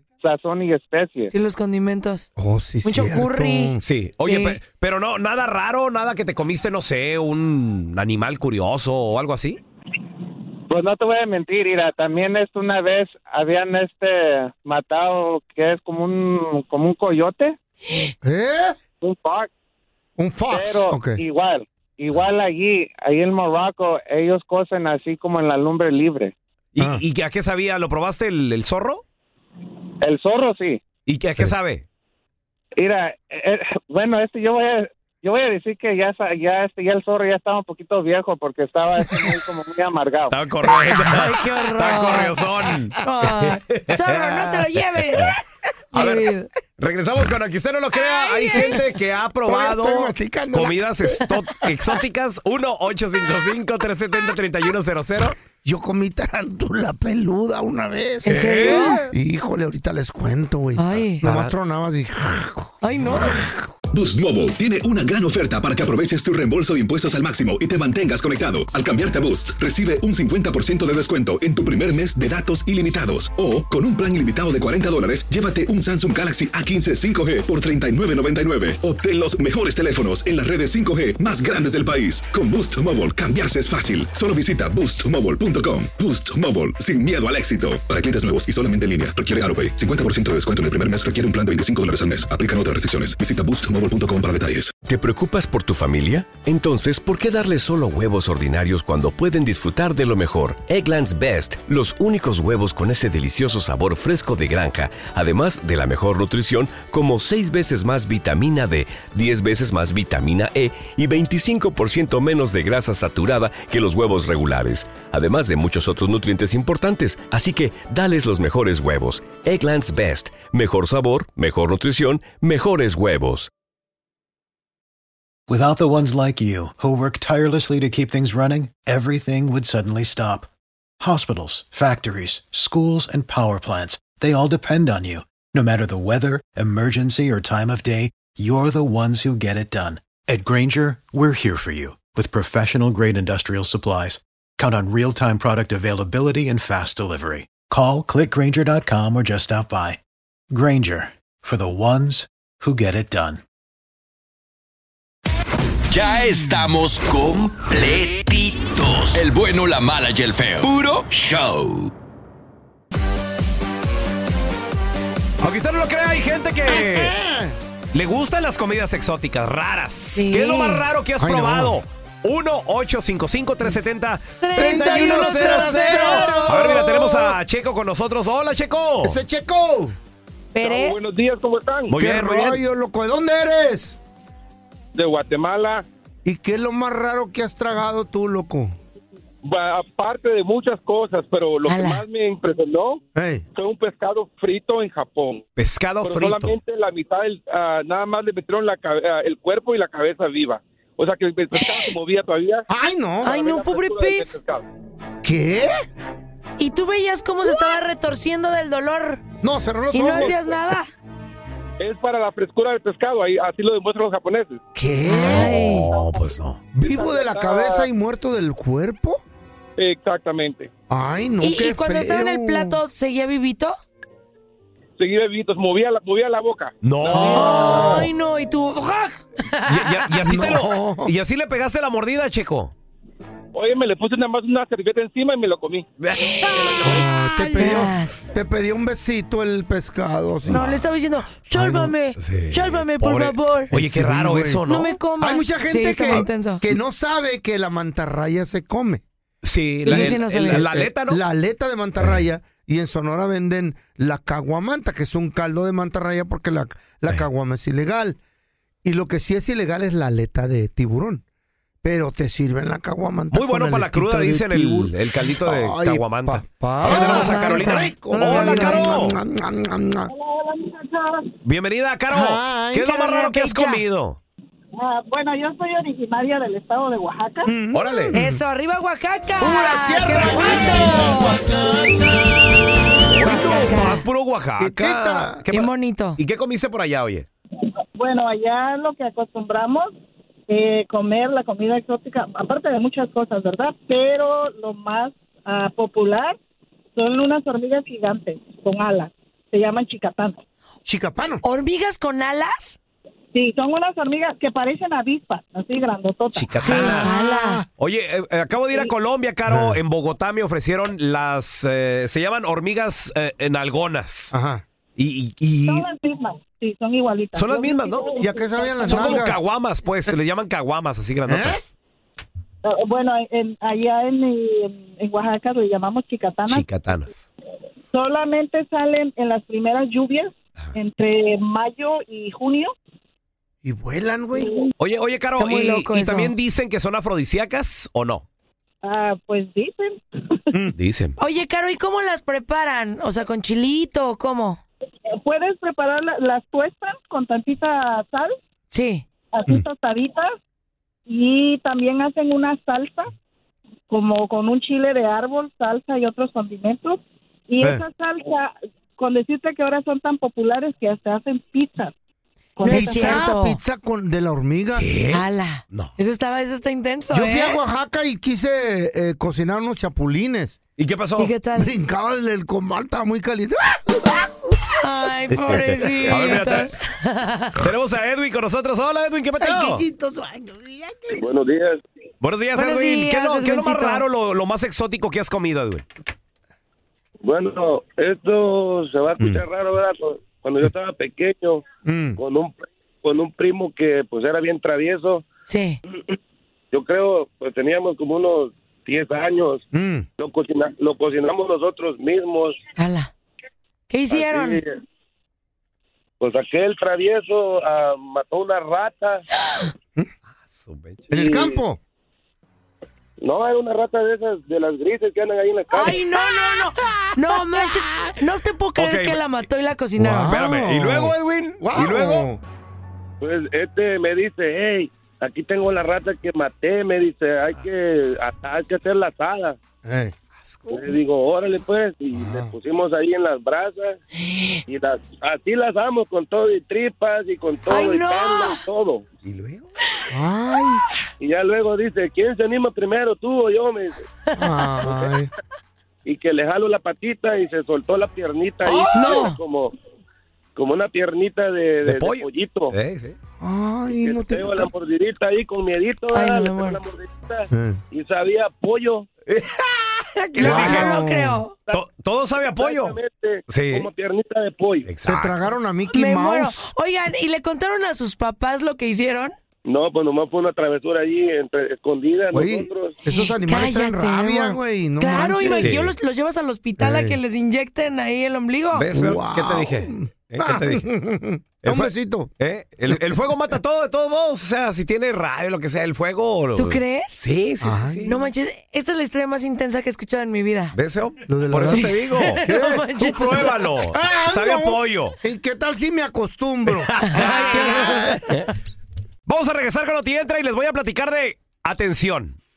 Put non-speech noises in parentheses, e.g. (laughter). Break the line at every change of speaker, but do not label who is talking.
sazón y especies.
Sí, los condimentos.
Oh, sí,
Mucho
cierto.
curry.
Sí. Oye,
Sí.
pe- pero no, nada raro, nada que te comiste, no sé, un animal curioso o algo así.
Pues no te voy a mentir, Ira, también esto una vez habían este matado que es como un como un coyote,
¿Eh?
un fox,
Un fox.
pero
ok.
igual, igual allí, ahí en Morocco ellos cocen así como en la lumbre libre.
¿Y,
Ah.
y a qué sabía? ¿Lo probaste el, el zorro?
El zorro sí.
¿Y a qué sabe?
Mira, eh, eh, bueno, este yo voy a yo voy a decir que ya sa- ya este ya el zorro ya estaba un poquito viejo porque estaba este, muy, como muy amargado.
Estaba corriendo.
(laughs) Ay, qué
Estaba
horror.
corriosón.
Ay, Ah. Zorro, no te lo
(laughs)
lleves.
A ver,
Dude.
Regresamos con aquí, usted no lo crea.
eh.
Hay gente que ha probado
Todavía estoy masticando la-
comidas esto- exóticas. 1-855-370-3100.
Yo comí tarántula peluda una vez.
¿En serio?
Híjole, ahorita les cuento, güey.
Ay.
Nomás tronabas y...
Ay, no.
Boost Mobile tiene una gran oferta para que aproveches tu reembolso de impuestos al máximo y te mantengas conectado. Al cambiarte a Boost, recibe un 50% de descuento en tu primer mes de datos ilimitados. O, con un plan ilimitado de 40 dólares, llévate un Samsung Galaxy A15 5G por 39.99. Obtén los mejores teléfonos en las redes 5G más grandes del país. Con Boost Mobile, cambiarse es fácil. Solo visita boostmobile.com. Boost Mobile, sin miedo al éxito. Para clientes nuevos y solamente en línea, requiere AroPay. 50% de descuento en el primer mes requiere un plan de 25 dólares al mes. Aplican otras restricciones. Visita boostmobile.com Boostmobile.com para detalles.
¿Te preocupas por tu familia? Entonces, ¿por qué darles solo huevos ordinarios cuando pueden disfrutar de lo mejor? Eggland's Best, los únicos huevos con ese delicioso sabor fresco de granja, además de la mejor nutrición, como 6 veces más vitamina D, 10 veces más vitamina E y 25% menos de grasa saturada que los huevos regulares, además de muchos otros nutrientes importantes. Así que, dales los mejores huevos. Eggland's Best, mejor sabor, mejor nutrición, mejores huevos.
Without the ones like you, who work tirelessly to keep things running, everything would suddenly stop. Hospitals, factories, schools, and power plants, they all depend on you. No matter the weather, emergency, or time of day, you're the ones who get it done. At Granger, we're here for you with professional grade industrial supplies. Count on real time product availability and fast delivery. Call clickgranger.com or just stop by. Granger for the ones who get it done.
Ya estamos completitos. El bueno, la mala y el feo. Puro show.
Aunque usted no lo crea, hay gente que le gustan las comidas exóticas, raras.
Sí.
¿Qué es lo más raro que has
Ay, no.
probado? 1-855-370-3100. A ver, mira, tenemos a Checo con nosotros. Hola, Checo.
¡Ese checo!
Pérez.
Buenos días, ¿cómo están?
Muy
¡Qué
bien, muy bien.
rollo, loco! ¿De dónde eres?
De Guatemala.
¿Y qué es lo más raro que has tragado tú, loco?
Ba- Aparte de muchas cosas, pero lo
Ala.
que más me impresionó
Ey.
fue un pescado frito en Japón.
Pescado
pero
frito.
solamente la mitad, del, ah, nada más le metieron la cabe- ah, el cuerpo y la cabeza viva. O sea que el pescado se movía todavía.
¡Ay, no!
Ay, no,
La
pobre
textura del
pez.
pescado.
¿Qué?
Y tú veías cómo se estaba retorciendo del dolor
No, cerró los
y no
ojos.
hacías nada.
Es para la frescura del pescado, ahí, así lo demuestran los japoneses.
¿Qué?
Ay.
No, pues no.
¿Vivo
Ah.
de la cabeza y muerto del cuerpo?
Exactamente.
¡Ay, (laughs) no,
¿Y,
qué
y cuando estaba en el
feo.
plato, seguía vivito?
Seguí bebitos, movía la, movía la boca.
Oh.
No.
Ay, no, y tú. ¡ja!
Y, y- y así
(laughs)
te
No.
lo- y así le pegaste la mordida, Checo.
Oye, me le puse nada más una servilleta encima y me lo comí.
Ah, te, pidió,
Alas.
te pidió un besito el pescado. sí.
No, le estaba diciendo, sálvame,
Sí,
sálvame, por
pobre-
favor.
Oye, qué
Sí,
raro
güey.
eso, ¿no?
no. me comas.
Hay mucha
Sí,
gente
está muy intenso.
que, que no sabe que la mantarraya se come.
Sí,
Eso
la,
sí
el-
no
el-
sabía.
la aleta, ¿no? Eh.
La aleta de mantarraya. Y en Sonora venden la caguamanta, que es un caldo de mantarraya porque la,
Eh.
la caguama es ilegal. Y lo que sí es ilegal es la aleta de tiburón. Pero te sirven la caguamanta.
Muy bueno
con
para la
aletita
cruda,
de
dicen el,
tiburón.
el caldito de
Ay,
caguamanta.
papá.
Ahora tenemos a
Ah,
Carolina.
rico.
Hola,
Ay,
Caro.
Caro.
Bienvenida, Caro.
Ay,
¿Qué es lo más
Carolina,
raro que has
bella.
comido?
Ah, bueno, yo soy originaria del estado de Oaxaca.
Órale.
Eso, arriba Oaxaca.
Mm. ¡Pura sierra,
¡Qué bonito!
Más
Oaxaca.
puro Oaxaca.
Quietita.
¿Qué
Bien
pa-
bonito.
¿Y qué comiste por allá, oye?
Bueno, allá lo que acostumbramos eh, comer la comida exótica, aparte de muchas cosas, ¿verdad? Pero lo más ah, popular son unas hormigas gigantes con alas. Se llaman chicatanas.
Chicapano.
¿Hormigas con alas?
Sí, son unas hormigas que parecen avispas, así grandototas.
Chicatanas.
ala.
Oye, eh, eh, acabo de ir a Colombia, Caro. En Bogotá me ofrecieron las... eh, se llaman hormigas eh, nalgonas.
Ajá.
Y, y- y
Son las mismas, sí, son igualitas.
Son las mismas, ¿no?
¿Y a qué sabían las
son como
nalgas? ¿Eh?
caguamas, pues. Se le llaman caguamas, así grandotas.
Ah, Bueno, en- allá en, eh, en Oaxaca le llamamos chicatanas.
Chicatanas.
Solamente salen en las primeras lluvias, entre mayo y junio.
Y vuelan, güey.
Oye, oye, Caro,
Está muy
y,
loco
y
eso.
también dicen que son afrodisíacas o no?
Ah, pues dicen.
Mm.
Dicen.
Oye, Caro, ¿y cómo las preparan? O sea, con chilito o cómo?
Puedes preparar las tuestas con tantita sal,
Sí.
así tostaditas, y también hacen una salsa, como con un chile de árbol, salsa y otros condimentos. Y
Eh.
esa salsa, con decirte que ahora son tan populares que hasta hacen pizzas. con
No es
esa
cierto.
salsa.
Una pizza con, de la hormiga.
¿Eh?
Ala.
No.
Eso estaba, eso está intenso.
Yo fui
¿eh?
a Oaxaca y quise eh, cocinar unos chapulines.
¿Y qué pasó?
¿Y qué tal?
Brincaba en el comal, estaba muy
(laughs)
caliente.
Ay, pobrecito.
A ver, mira, te- tenemos a Edwin con nosotros. Hola, Edwin, ¿qué pasó?
Buenos días.
Buenos días,
Buenos
Edwin. ¿Qué, es lo,
días,
qué es lo más
Edwincito.
raro, lo, lo más exótico que has comido, Edwin?
Bueno,
Mm.
esto se va a escuchar raro, ¿verdad? Cuando yo estaba pequeño, con un
con un primo que pues era bien travieso.
Sí.
Yo creo, pues teníamos como unos 10 años.
Mm.
Lo, cocina- lo cocinamos nosotros mismos.
¿Qué hicieron?
Así, pues aquel travieso ah, mató una rata.
¿Eh? ¿En el campo?
No, era una rata de esas, de las grises que andan ahí en la calle.
Ay, no, no, no. No manches. No te puedo creer
Ok,
que
ma-
la mató y la cocinaron.
Espérame, ¿y luego, Edwin? ¿Y luego?
Pues este me dice, hey, aquí tengo la rata que maté, me dice, hay
Ah.
que a- hay que hacer la asada. Le digo, órale pues, y le pusimos ahí en las brasas y las, así las amo con todo y tripas y con todo y
no!
tanga, todo.
¿Y luego?
Ay.
Y ya luego dice, ¿quién se anima primero, tú o yo? Me dice. Y que le jalo la patita y se soltó la piernita ahí, como, como una piernita de, de- de pollito.
Ay,
no te la mordidita ahí con miedito, ¿verdad? Le pego la mordidita y sabía a pollo.
¿Qué le dije? No creo. Todo sabe a pollo.
Exactamente,
Sí.
Como piernita de pollo.
Se tragaron a Mickey
Me muero.
Mouse.
Oigan, ¿y le contaron a sus papás lo que hicieron?
No, pues nomás fue una travesura allí entre, escondida.
Oye,
nosotros.
Esos animales traen
Cállate,
rabia,
no.
güey. No
claro,
manches.
imagínate, los, los llevas al hospital a
Ey.
que les inyecten ahí el ombligo.
¿Ves? Fer? ¿Qué te dije? ¿Eh? ¿Qué
(laughs)
te dije?
Un
fue-
besito.
¿Eh? El, el fuego mata todo, de todos modos. O sea, si tiene rabia, lo que sea, el fuego. lo-
¿Tú crees?
Sí, sí, sí, sí.
No manches, esta es la historia más intensa que he escuchado en mi vida.
¿Ves, feo? Por eso
(laughs)
te digo.
¿Qué? No manches. (laughs)
Tú pruébalo.
Ah,
Sabe a
no.
pollo.
¿Y qué tal si me acostumbro?
(laughs) Vamos a regresar con lo que entra y les voy a platicar de. Atención.